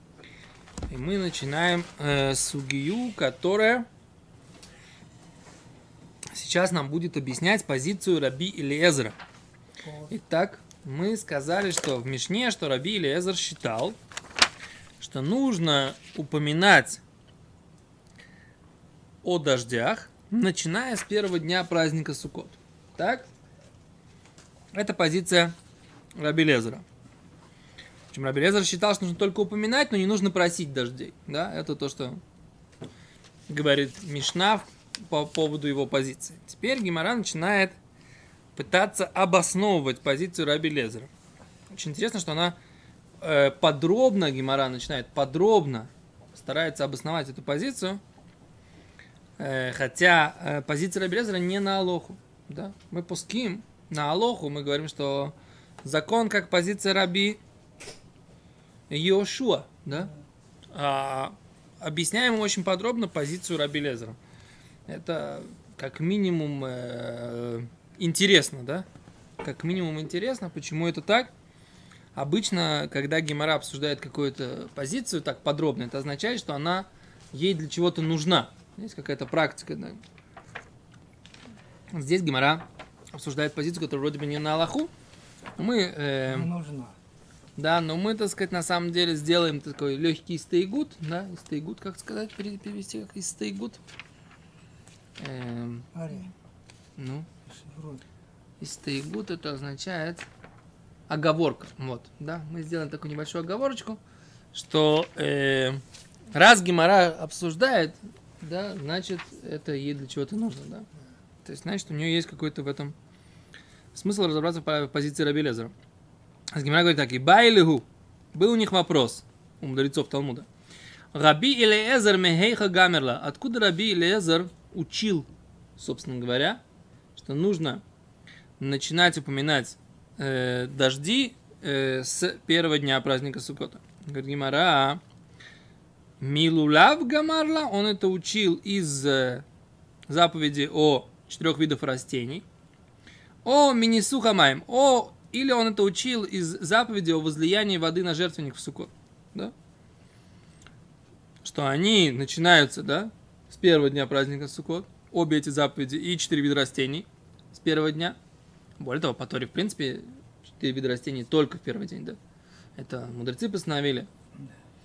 И мы начинаем э, сугию, которая сейчас нам будет объяснять позицию Раби Илиезера. Итак, мы сказали, что в Мишне, что Раби Илиезер считал, что нужно упоминать о дождях, начиная с первого дня праздника Суккот. Так? Это позиция Раби Лезера. Причем Раби Лезер считал, что нужно только упоминать, но не нужно просить дождей. Да? Это то, что говорит Мишна по поводу его позиции. Теперь Гимара начинает пытаться обосновывать позицию Раби Лезера. Очень интересно, что она э, подробно, Гимара начинает подробно старается обосновать эту позицию, э, хотя э, позиция Раби Лезера не на Алоху. Да? Мы пуским на Алоху, мы говорим, что закон как позиция Раби Йошуа, да? А, объясняем очень подробно позицию Раби Лезера. Это как минимум э, интересно, да? Как минимум интересно, почему это так. Обычно, когда Гемора обсуждает какую-то позицию так подробно, это означает, что она ей для чего-то нужна. Есть какая-то практика. Да? Здесь Гемора обсуждает позицию, которая вроде бы не на Аллаху. Мы, э, Не нужна. да, но мы, так сказать, на самом деле сделаем такой легкий стейгут, да, стейгут, как сказать, пере- перевести как из стейгут. Эм, Ари, ну, шифруй. Истейгут это означает оговорка. Вот, да, мы сделаем такую небольшую оговорочку, что э, раз Гимара обсуждает, да, значит, это ей для чего-то нужно, да. То есть, значит, у нее есть какой-то в этом смысл разобраться в позиции Раби Лезера. Гимара говорит так, и байлигу, был у них вопрос, у мудрецов Талмуда. Раби Илиезер мехейха гамерла. Откуда Раби Илиезер учил, собственно говоря, что нужно начинать упоминать э, дожди э, с первого дня праздника Суккота. Говорит Гимара, Милулав Гамарла, он это учил из э, заповеди о четырех видах растений. О Минисухамаем, о или он это учил из заповеди о возлиянии воды на жертвенник в Суккот. Да? Что они начинаются, да, с первого дня праздника Суккот. Обе эти заповеди и четыре вида растений с первого дня. Более того, по Торе, в принципе, четыре вида растений только в первый день, да. Это мудрецы постановили